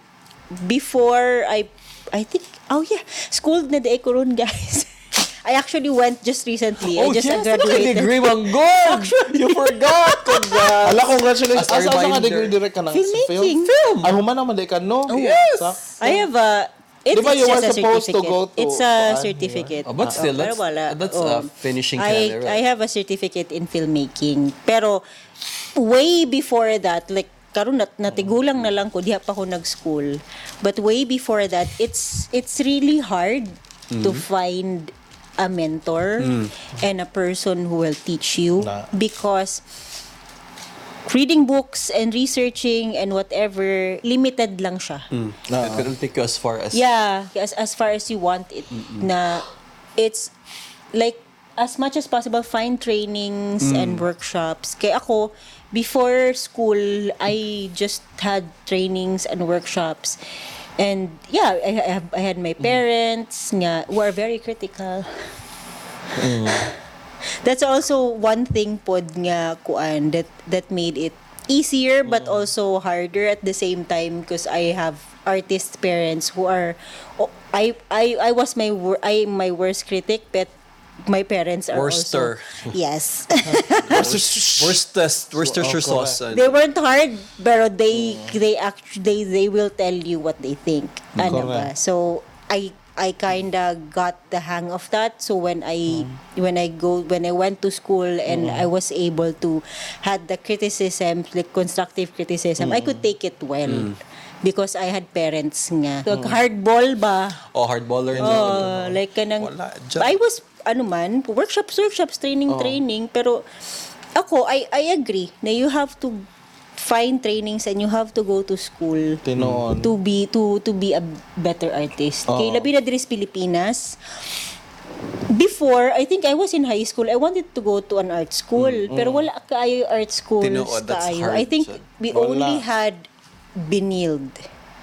before I I think oh yeah, schooled na di ako ron, guys. I actually went just recently. Oh, I just Oh, yes, graduated. naka-degree mang God! You forgot! Congrats! Ala, congratulations. As a Asa asa nga reminder. degree direct ka na? Filmmaking. Film. Ay, human naman di ka, no? Yes! Oh, I have a. It, Diba it's you just were a supposed to certificate. go to- it's a Ah, certificate. Oh, but still, Oo, pero Oh. that's- that's a finishing I, career, right? I have a certificate in filmmaking. Pero way before that, like, karon nat natigulang na lang ko diha pa ako nag-school. But way before that, it's it's really hard to find a mentor and a person who will teach you Na- because reading books and researching and whatever limited lang siya. Mm. It couldn't take you as far as... Yeah, as as far as you want it na it's like as much as possible find trainings and workshops. Kaya ako before school I just had trainings and workshops. And yeah, I, I, have- I had my parents nga who are very critical. That's also one thing pod nga kuan that that made it easier but also harder at the same time because I have artist parents who are oh, I I I was my wor- I am my worst critic but my parents are Worster. also yes Worstest, Worcestershire Oh, sauce. they and- weren't hard but they they act they they will tell you what they think ano ba Correct. so i i kind of got the hang of that so when i when i go when i went to school and i was able to had the criticism like constructive criticism i could take it well because i had parents nga so hardball ba Oh, hardballer. Oh, like kanang Wala, dyan. Oh. I was ano man, workshops, workshops, training, training, pero ako I I agree na you have to find trainings and you have to go to school Tinoon. to be to to be a better artist. Oh. Kay labi na diri sa Pilipinas. Before, I think I was in high school. I wanted to go to an art school, pero wala kaayo art schools Mm, Tinuod, that's kaayo. hard I think dyan. we Wala. only had Binild